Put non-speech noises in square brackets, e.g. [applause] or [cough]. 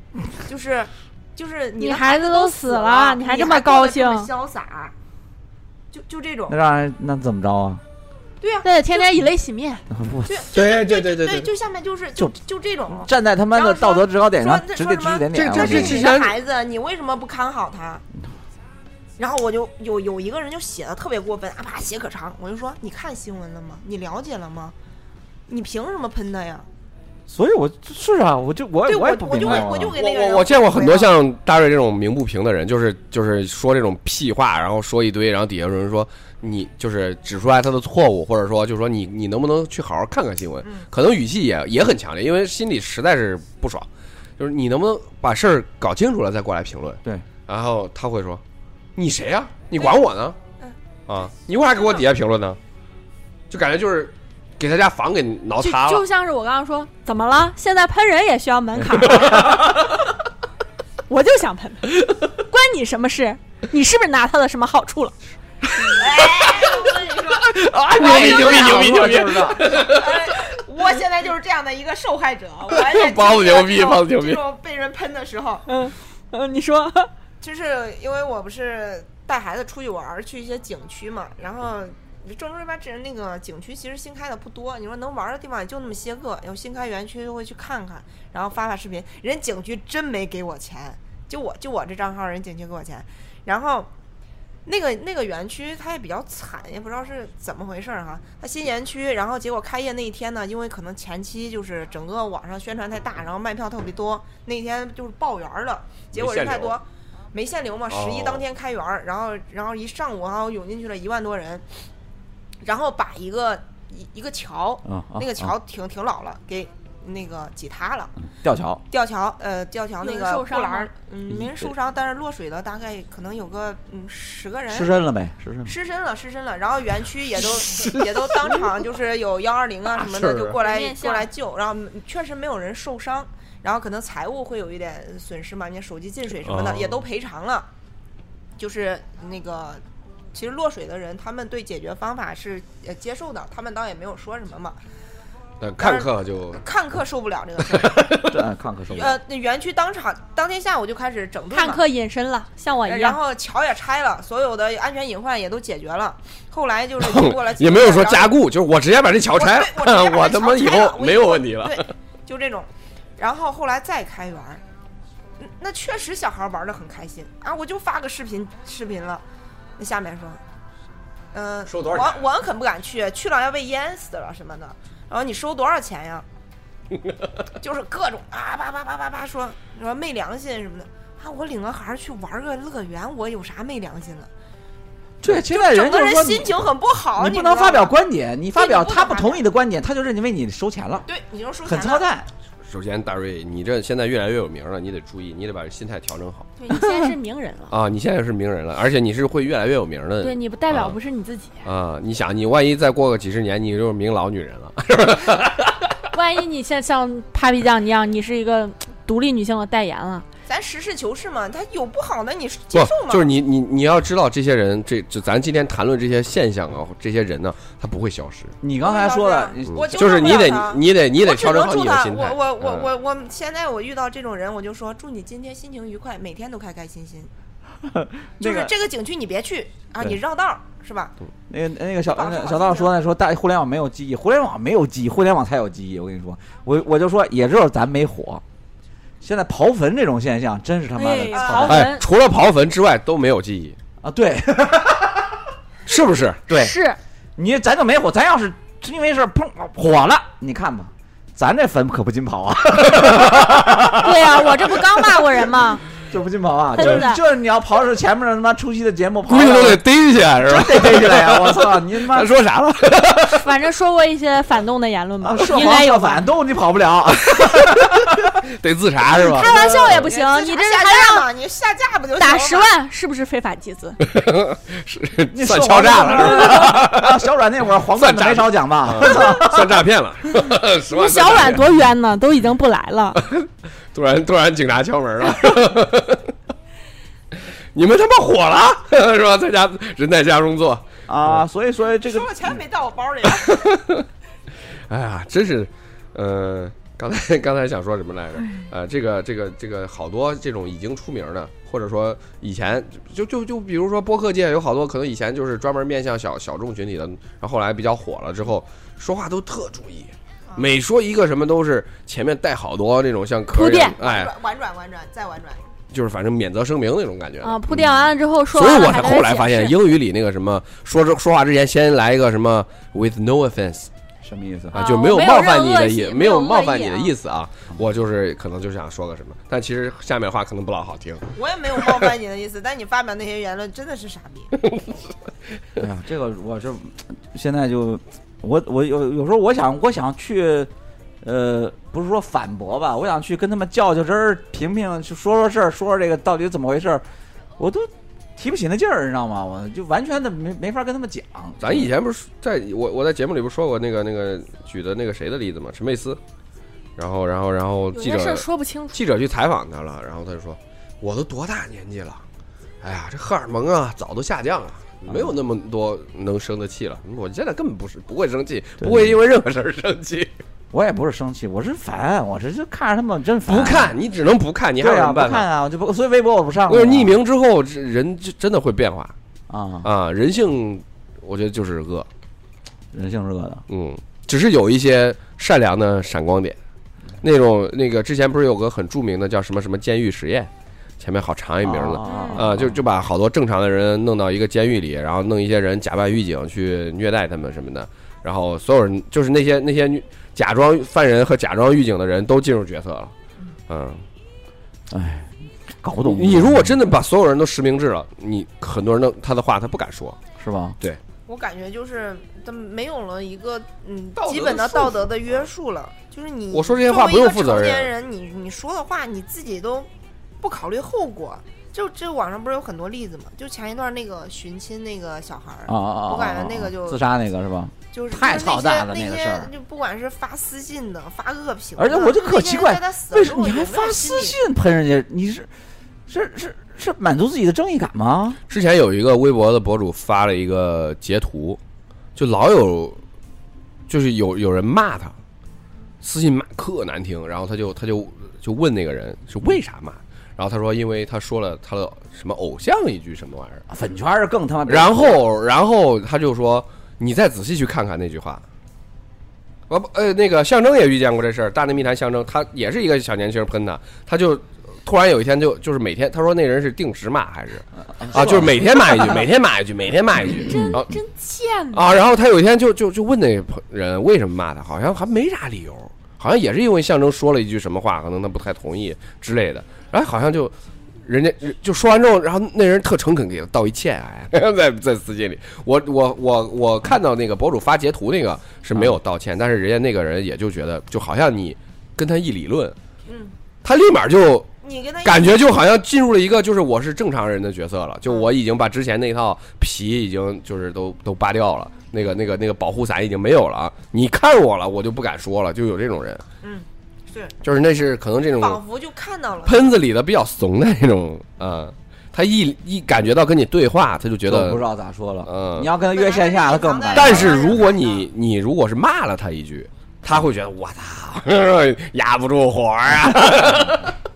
就是，就是你你的孩孩子子都都死了了，你你还这这么高过得这么兴潇洒，就就这种那，让人那怎么着啊？ [laughs] 对呀、那得天天以泪洗面，不对对对对就下面就是就就这种。站在他妈的道德制高点上然后说指给指指点点，啊说我这觉这这得你之的前孩子，你为什么不看好他？然后我就有有一个人就写的特别过分，啊啪写可长，我就说你看新闻了吗？你了解了吗？你凭什么喷他呀？ [laughs] 所以我是啊，我就我对也我也不我明就白啊会我就给我那个人我我见过回很多了像大瑞这种鸣不平的人，就是就是说这种屁话，然后说一堆，然后底下有人说你就是指出来他的错误，或者说就说你你能不能去好好看看新闻？嗯可能语气也也很强烈，因为心里实在是不爽，就是你能不能把事儿搞清楚了再过来评论？对，然后他会说你谁呀、你管我呢？啊，你为啥给我底下评论呢？就感觉就是给他家房给挠就塌了就。像是我刚刚说，怎么了？现在喷人也需要门槛， [laughs] 我就想喷他，关你什么事？你是不是拿他的什么好处了？哎我跟你说，啊，牛逼牛逼牛逼牛逼就是这样哎我现在就是这样的一个受害者，我还在 [laughs] 包子牛逼这种包子牛逼这种被人喷的时候，嗯嗯，你说，就是因为我不是带孩子出去玩儿，去一些景区嘛，然后郑州这边这那个景区其实新开的不多，你说能玩儿的地方也就那么些个，有新开园区会去看看，然后发发视频。人景区真没给我钱，就我就我这账号人景区给我钱，然后。那个那个园区它也比较惨，也不知道是怎么回事儿哈、它新园区，然后结果开业那一天呢，因为可能前期就是整个网上宣传太大，然后卖票特别多，那天就是爆园儿了，结果人太多，没限流嘛，十一哦当天开园儿，然后然后一上午然后涌进去了一万多人，然后把一个一一个桥，啊，啊那个啊桥挺挺老了，给那个挤塌了，吊桥，吊桥呃吊桥那有人个受护伤栏吗儿，嗯，没人受伤，但是落水的大概可能有个嗯十个人，失身了呗，失身了。失身了，失身了。然后园区也都也都当场就是有幺二零啊什么事儿的啊就过来面向过来救，然后嗯确实没有人受伤，然后可能财务会有一点损失嘛，你看手机进水什么的、哦也都赔偿了。就是那个，其实落水的人他们对解决方法是呃接受的，他们倒也没有说什么嘛。但看客就看客受不了这个事儿， [laughs] 这按看可受不了。呃，那园区当场当天下午就开始整顿嘛看客隐身了，像我一然样，后桥也拆了，所有的安全隐患也都解决了。后来就是 [laughs] 经过了几也没有说天加固，就是我直接把这桥拆我 [laughs] 对我了，直接把这桥哦我他妈以拆了后没有问题了。对，就这种。然后后来再开园儿，嗯那确实小孩玩的很开心啊！我就发个视频视频了，那下面说，嗯、收多少我钱我可不敢去，去了要被淹死了什么的。然后你收多少钱呀？就是各种啊叭叭叭叭叭说说没良心什么的啊！我领个孩儿去玩个乐园，我有啥没良心了？对，现在整人就个是人说心情很不好，你你不知道能发表吗观点，你发对你表不他能不发同表意的观点，他就认为你收钱了，对，你就说 [laughs] 很钱操了蛋。首先，大瑞，你这现在越来越有名了，你得注意，你得把心态调整好对你现在是名人 [laughs] 了，啊！你现在是名人了，而且你是会越来越有名的。对你不代表啊不是你自己，啊！你想，你万一再过个几十年，你就是名老女人了。万一你像像 Papi 酱一样，你是一个独立女性的代言了，咱实事求是嘛，他有不好的你接不受嘛，就是你你你要知道，这些人，这这咱今天谈论这些现象啊，这些人呢，他不会消失。你刚才说的，嗯你我就是你纠正不了得他你得你我得只调整能好祝你的他，心态。我我我嗯我我现在我遇到这种人，我就说祝你今天心情愉快，每天都开开 [laughs] 心心。就那是个这个景区你别去啊，对你绕道儿是吧？那个那个小绑那手个小道说呢，说大互联网没有记忆，互联网没有记忆，互联网才有记忆。我跟你说，我我就说，也只有咱没火。现在刨坟这种现象，真是他妈的哎操刨蛋坟哎，除了刨坟之外都没有记忆，啊！ [laughs] 对是不是？对，是你咱就没火，咱要是因为事儿砰火了，你看吧，咱这坟可不禁刨啊， [laughs] 对呀、我这不刚骂过人吗？就不禁刨啊，就真是的就是你要刨是前面的他妈初期的节目刨估计都得逮起来是吧？得逮起来呀！我操，你他妈他说啥了？ [laughs] 反正说过一些反动的言论吧啊，涉，应该黄有涉吧反？都你跑不了。 [laughs] 得自查是吧？开玩笑也不行，自你查这下还架让嘛？你下架不就行了打吗十？万，是不是非法 [laughs] 集资？你算说敲诈我了是 [laughs] 那会儿啊小阮那会儿黄算段子没诈少讲 [laughs] 吧？ [laughs] 吧？算诈骗了，十我万。小阮多冤呢，都已经不来了。突然突然警察敲门了， [laughs] 你们他妈火了 [laughs] 是吧？在家人在家中坐，啊，所以说这个收了钱没到我包里，哎呀，真是，呃，刚才 [laughs] 刚才想说什么来着？哎呃，这个这个这个，好多这种已经出名的，或者说以前就就就比如说播客界有好多可能以前就是专门面向小小众群体的，然后后来比较火了之后，说话都特注意。每说一个什么都是前面带好多那种像壳儿铺垫一样哎，转婉转婉转再婉转，就是反正免责声明那种感觉啊，铺垫完了之后说所以完了我才还在后这来解发现释英语里那个什么说这说话之前先来一个什么 with no offense 什么意思？啊，啊就我没有没有冒任犯何你恶的意意，没没有有恶冒犯意你的啊意思啊，我就是可能就是想说个什么，但其实下面话可能不老好听。我也没有冒犯你的意思，但你发表那些言论真的是傻逼。哎呀，这个我是现在就我我有有时候我想我想去，呃，不是说反驳吧，我想去跟他们较较真儿，评评去说说事儿，说说这个到底怎么回事儿，我都提不起那劲儿，你知道吗？我就完全的没没法跟他们讲。咱以前不是在我我在节目里不是说过那个那个举的那个谁的例子吗？陈佩斯，然后然后然后有记些事者儿说不清楚，记者去采访他了，然后他就说：“我都多大年纪了，哎呀，这荷尔蒙啊早都下降了，没有那么多能生的气了。我现在根本不是不会生气，对不会因为任何事儿生气。我也不是生气，我是烦，我是就看着他们真烦。不看，你只能不看，你还有对什啊，么不办看法？啊，我就不，所以微博我不上了。我有匿名之后，这人就真的会变化啊，啊。人性，我觉得就是恶，人性是恶的，嗯，只是有一些善良的闪光点。那种那个之前不是有个很著名的叫什么什么监狱实验，前面好长一名字，哦啊，就就把好多正常的人弄到一个监狱里，然后弄一些人假扮狱警去虐待他们什么的，然后所有人就是那些那些女假装犯人和假装狱警的人都进入角色了。嗯，搞不懂。你如果真的把所有人都实名制了，你很多人都他的话他不敢说，是吧？我感觉就是他没有了一个嗯道德的基本的束缚啊道德的约束了，就是你我说这些话不用负责任作为一个成年人你你说的话你自己都不考虑后果，就这网上不是有很多例子嘛？就前一段那个寻亲那个小孩啊儿，啊啊！我感觉啊那个就自杀那个是吧？就是太就是那操蛋些了那那个些事儿就不管是发私信的、发恶评的，而且我就可那些奇人怪在他死了为之什么后你有还没有发心私理信喷人家？你是是是是满足自己的正义感吗？之前有一个微博的博主发了一个截图，就老有，就是有有人骂他，私信骂特难听，然后他就他就就问那个人是为啥骂，然后他说因为他说了他的什么偶像一句什么玩意儿，粉圈儿更他妈。然后然后他就说你再仔细去看看那句话。啊不，呃，那个象征也遇见过这事儿，《大内密谈》象征，他也是一个小年轻喷他，他就突然有一天就就是每天，他说那人是定时骂还是啊，就是每天骂一句，每天骂一句，每天骂一句，呃哦真然后真贱呐！啊，然后他有一天就就就问那个朋人为什么骂他，好像还没啥理由，好像也是因为象征说了一句什么话，可能他不太同意之类的，然后好像就人家就说完之后，然后那人特诚恳给他道一歉，哎， [laughs] 在在私信里，我我我我看到那个博主发截图那个是没有道歉，但是人家那个人也就觉得就好像你跟他一理论，嗯，他立马就你跟他一感觉就好像进入了一个就是我是正常人的角色了，就我已经把之前那套皮已经就是都都扒掉了，那个那个那个保护伞已经没有了啊，你看我了，我就不敢说了，就有这种人，嗯，是就是那是可能这种仿佛就看到了，喷子里的比较怂的那种啊、他一一感觉到跟你对话，他就觉我得不知道咋说了。嗯你要跟他约线下，他更不敢。但是如果你你如果是骂了他一句，他会觉得我操， [laughs] 压不住火儿啊，